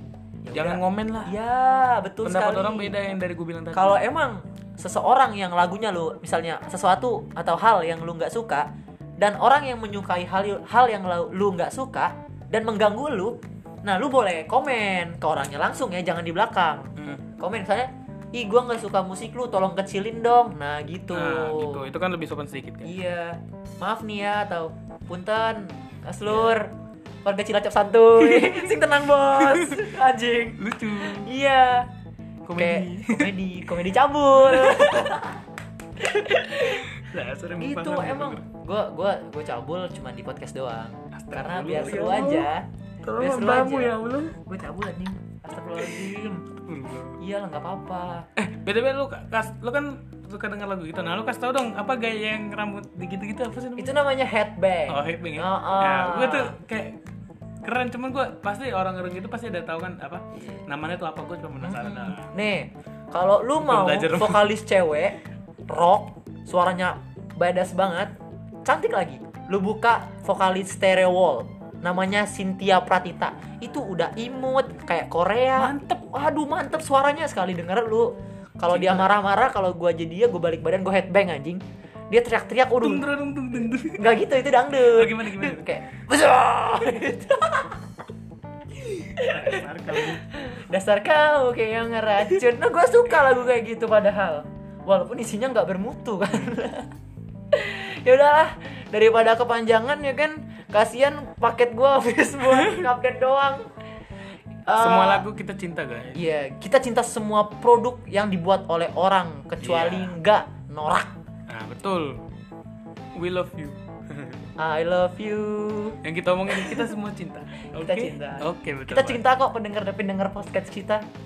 Ya jangan ngomen lah. Ya betul Pendapat sekali. orang beda yang dari gue bilang tadi. Kalau emang seseorang yang lagunya lu, misalnya sesuatu atau hal yang lu nggak suka, dan orang yang menyukai hal hal yang lu- lu nggak suka dan mengganggu lu, nah lu boleh komen ke orangnya langsung ya, jangan di belakang. Hmm. Komen misalnya, ih gua nggak suka musik lu, tolong kecilin dong. Nah gitu. Nah, gitu. Itu kan lebih sopan sedikit kan. Iya, maaf nih ya atau punten, Iya. kaslur, warga Cilacap santuy, sing tenang bos, anjing. Lucu. Iya. Komedi. Kayak komedi, komedi cabul. Lah, sering gitu banget. emang. Gua gua gua cabul cuma di podcast doang. Karena Astagfirullah, biar ya seru Allah. aja. Tolong Biar seru mambamu aja. ya Allah. Gua cabul anjing. Astagfirullahaladzim. Iya lah nggak apa-apa. Eh, btw lu kas, lu kan suka denger lagu gitu. Nah, lu kasih tau dong apa gaya yang rambut gitu-gitu apa sih namanya? Itu namanya headbang. Oh, headbang ya. Oh, oh. Nah, gue tuh kayak keren cuman gue pasti orang-orang gitu pasti ada tahu kan apa namanya tuh apa gue cuma penasaran Hmm. doang. Nih, kalau lu mau belajar. vokalis cewek rock, suaranya badass banget, cantik lagi. Lu buka vokalis Stereo Wall, namanya Cynthia Pratita. Itu udah imut kayak Korea. Mantep, aduh mantep suaranya sekali denger lu. Kalau dia marah-marah, kalau gua jadi dia, gua balik badan, gua headbang anjing. Dia teriak-teriak, udah Tung tung tung tung tung, tung. nggak gitu itu dangdut. Oh, gimana, gimana? Kayak "Besar!" Tarik, tarik, Eh. tarik. dasar kau kayak yang ngeracun nah gue suka lagu kayak gitu padahal walaupun isinya nggak bermutu kan ya udahlah daripada kepanjangan ya kan kasihan paket gue habis buat update doang Eh, Semua lagu kita cinta guys. iya kita cinta semua produk yang dibuat oleh orang kecuali Iya. nggak norak Nah, betul. We love you. I love you yang kita omongin kita semua cinta. Kita Oke? cinta. Oke, betul. kita cinta kok pendengar pendengar podcast kita